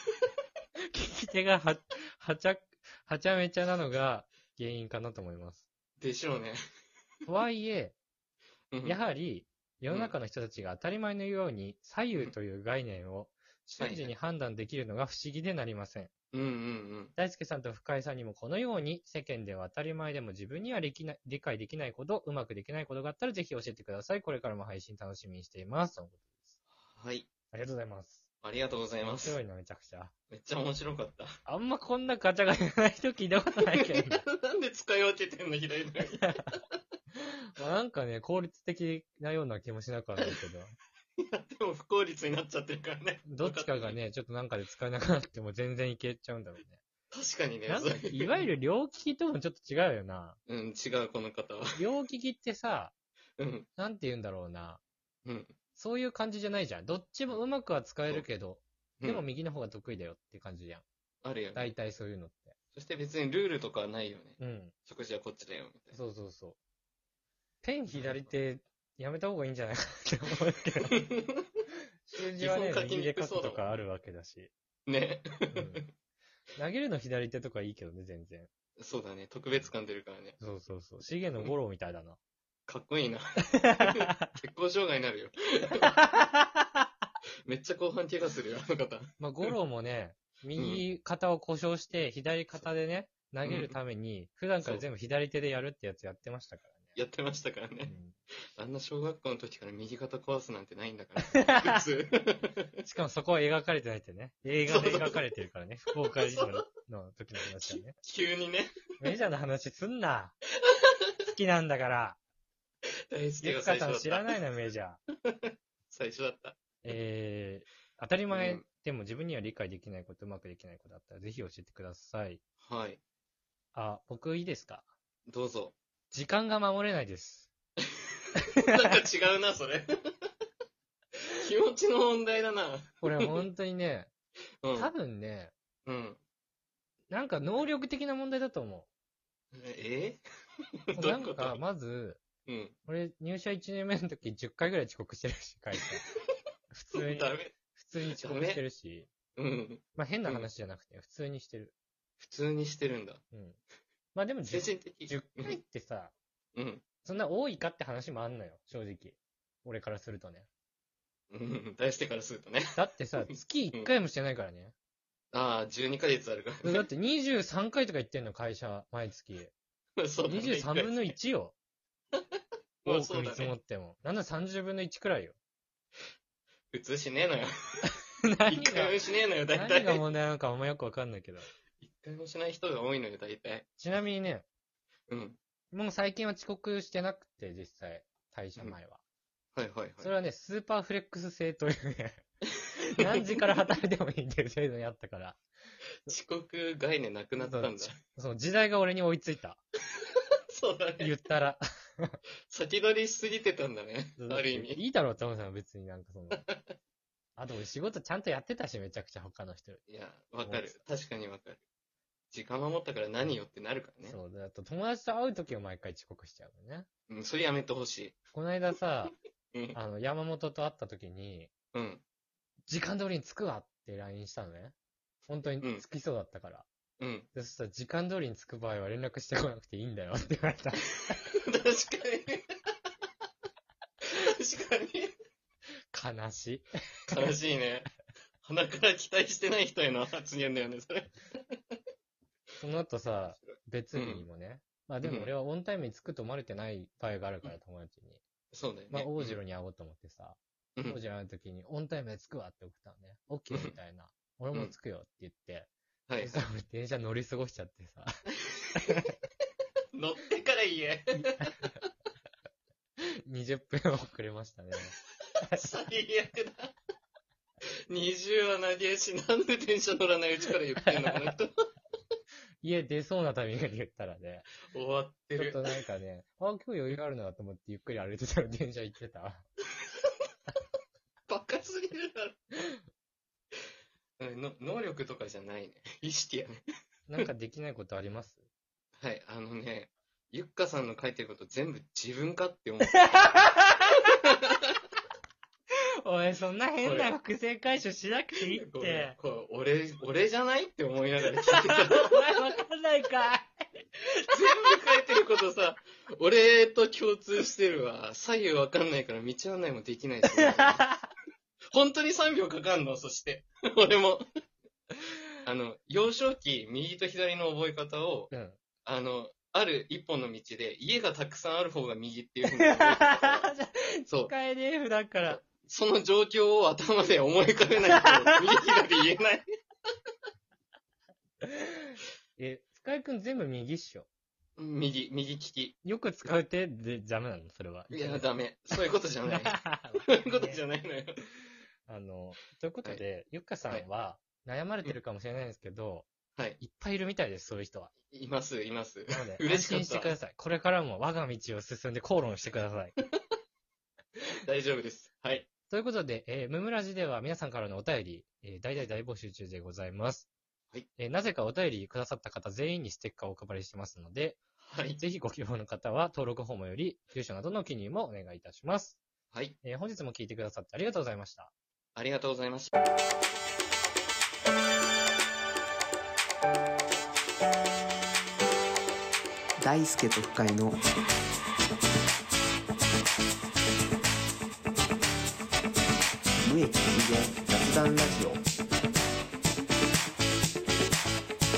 利き手がは、はちゃ、はちゃめちゃなのが原因かなと思います。でしょうね。とはいえ、うんやはり、世の中の人たちが当たり前のように左右という概念を瞬時に判断できるのが不思議でなりません。うんうんうん。大輔さんと深井さんにもこのように世間では当たり前でも自分にはできない理解できないこと、うまくできないことがあったらぜひ教えてください。これからも配信楽しみにしています。とのことですはい。ありがとうございます。ありがとうございま面白す。いな、めちゃくちゃ。めっちゃ面白かった。あんまこんなガチャガチャない人聞いたことないけ ど、 なんで使い分けてんの、左 の。まあなんかね、効率的なような気もしなくはないけど、でも不効率になっちゃってるからね。どっちかが。ね、ちょっとなんかで使えなくなっても全然いけちゃうんだろうね。確かにねな。んかそうういわゆる両利きともちょっと違うよな。 うん、違う、この方は。両利きってさ、うん。なんて言うんだろうな。うん。そういう感じじゃないじゃん。どっちもうまくは使えるけど、でもうん右の方が得意だよって感じやん。あるよね。大体そういうのって。そして別にルールとかはないよね。うん。食事はこっちだよ、みたいな。そうそうそう。ペン左手、やめた方がいいんじゃないかって思うけ ど。習字はね基、本書き右にでく書そうくだともんかあるわけだし。 ね。うん投げるの左手とかいいけどね、全然。そうだね。特別感出るからね。そうそうそう。シゲのゴロみたいだ な。かっこ いいな。血行障害になるよ。めっちゃ後半怪我するよ、あの方。まあ、ゴロもね、右肩を故障して、左肩でね、投げるために、普段から全部左手でやるってやつやってましたかやってましたかららねね。。あんな小学校の時から右肩壊すなんてないん だから。普通。 うんしかもそこは描かれてないってね。映画で描かれてるからね。福岡以上の時の話だね。急にね、メジャーの話すんな。好きなんだから。 大好きゆがっか最初さだんった。知らないの、メジャー。最初だった。えー、当たりう前んでも自分には理解できないこと、うまくできないことあったら、ぜひ教えてください。はい。あ、僕いいですかどう ぞ。時間が守れないです。なんか違うな、それ。 気持ちの問題だな。これ本当にね、う多ん。分ね、うん。なんか能力的な問題だと思えう。 どういなうんことか、まず、うん。俺、入社1年目の時10回ぐらい遅刻してるし、会社。普通にダ、メ。普通に遅刻してるし、うん。まあ変な話じゃなくて、普通にしてる。普通にしてるんだ。うん。まあでも精 10, 神的。 10回ってさ、うん。そんな多いかって話もあんのよ、正直。俺からするとね。うん。大してからするとね。だってさ、月1回もしてないからね。ああ、12ヶ月あるかだって23回とか言ってんの、会社、毎月。ら。 そうだね。 23分の1よ。 も多うそくう見だ積もね。っても。なんなら30分の1くらいよ。普通しねえのよ。何 一回が、もしねえのよ、 大何が体。問題なのかあんまよくわかんないけど。一回もしない人が多いのよ、大体。ちなみにね、うん。もう最近は遅刻してなくて、実際、退社前は。はいはいそれはい。はね、スーパーフレックス制という ね、何時から働いてもいいっていう制度にあったから、遅刻概念なくなったんだ。その時代が俺に追いついた。 そうだ言ね。ったら。先取りしすぎてたんだね。 ある意味。いいだろうって思ってたの、別になんかその。あと俺仕事ちゃんとやってたし、めちゃくちゃ他の人よいや、わかる。確かにわかる。時間守ったから何よってなるからり。ね。そう、であと友達と会う時は毎回遅刻しちゃうのね。うん、それやめてほしこの間 さ、い。うん。あの、山本と会った時に、うん。時間通りに着くわって LINE したのね。本当にうん着きそうだったから。 うん。でそしたら、時間通りに着く場合は連絡してこなくていいんだよって言われた。確かに。確かに。 悲しい。悲しいね。鼻から期待してない人への発言だよね、それ。その後さ、別日にもね。まあでも俺はオンタイムに着くと思われてない場合があるから、友達に。そうだよね。まあ、大城に会おうと思ってさ。うん王子の時に、オンタイムで着くわって送ったのね。オッケーみたいな。俺も着くよって言って。はそいし。たら俺電車乗り過ごしちゃってさ。 乗ってから言え。 20分遅れましたね。最悪だ。20は投げやし、なんで電車乗らないうちから言ってんの、この人。家出そうなタイミングで言ったらね。終わっちてょっる。となんかね、あ、今日余裕あるなと思ってゆっくり歩いてたら電車行ってた。バカすぎるだろ。うんの能力とかじゃないね。意識やね。 なんかできないことありますはい、あのね、ゆっかさんの書いてること全部自分かって思う。おい、そんな変な複製回収しなくていいこれ、これ俺、俺じゃないって思いながら聞いてた。全部わかんないかい。書いてることさ、俺と共通してるわ。左右わかんないから道案内もできないし。本当に3秒かかんのそして。 俺も。あの、幼少期、右と左の覚え方を、うん。あの、ある一本の道で、家がたくさんある方が右っていうふうに 覚えてたから、そう。使えねえ、普段から。その状況を頭で思い浮かべないと、右左言えない。え、深井くん全部右っしょ。右、右利き。よく使う手でダメなのそれは。いや、 ダメ。そういうことじゃない。そういうことじゃないのよ。あの、ということで、ゆっかさんは悩まれてるかもしれないですけど、はい。いっぱいいるみたいです、そういう人は。います、います。なので、 嬉安しかっ心たしてください。これからも我が道を進んで口論してください。大丈夫です。はい。 ということで、えー、ムムラジでは皆さんからのお便り、えー、大々大募集中でございます。はい。えーなぜかお便りくださった方全員にステッカーをお配りしてますので、はい。ぜひご希望の方は登録ホームより、住所などの記入もお願いいたします。はい。えー本日も聞いてくださってありがとうございました。ありがとうございました。大輔と深井の無益無限雑談ラジオ